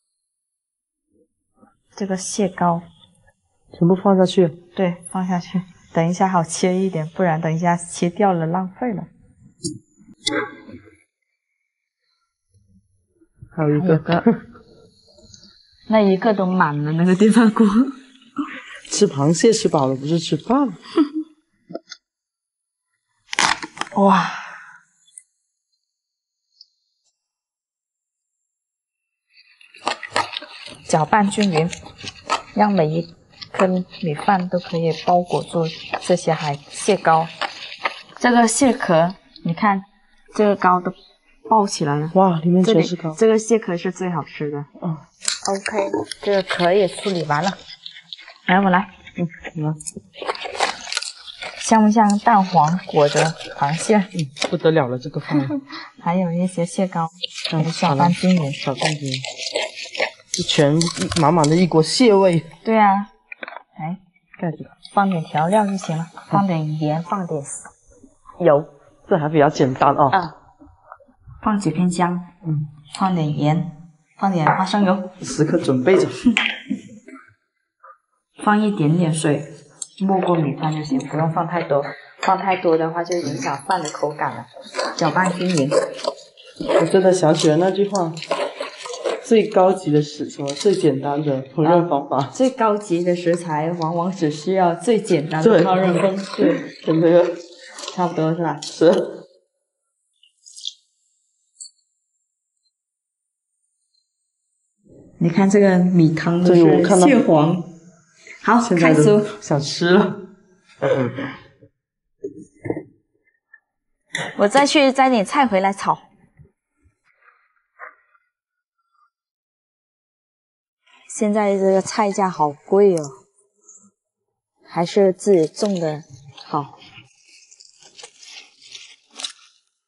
这个蟹膏全部放下去，对，放下去。等一下好切一点，不然等一下切掉了浪费了。还有一个，那一个都满了那个电饭锅。吃螃蟹吃饱了不是吃饭。哇！搅拌均匀，让每一颗米饭都可以包裹住这些海蟹膏。这个蟹壳，你看，这个膏都爆起来了。哇，里面全是膏。这个蟹壳是最好吃的。嗯。OK，这个壳也处理完了。来，我来，嗯，你么？像不像蛋黄裹着螃蟹？嗯，不得了了，这个饭。还有一些蟹膏。整个搅拌均匀，搅拌均匀。这全满满的一锅蟹味。对啊。哎，放点调料就行了，放点盐，放点油。这还比较简单哦。嗯。放几片姜。嗯。放点盐，放点花生油。时刻准备着。放一点点水，没过米饭就行，不用放太多。放太多的话就影响饭的口感了。搅拌均匀。我真的想起了那句话：最高级的食什么？最简单的烹饪方法。最高级的食材，往往只需要最简单的烹饪方式。真的，差不多是吧？是。你看这个米汤都是蟹黄。好，开始。想吃了，我再去摘点菜回来炒。现在这个菜价好贵哦，还是自己种的好。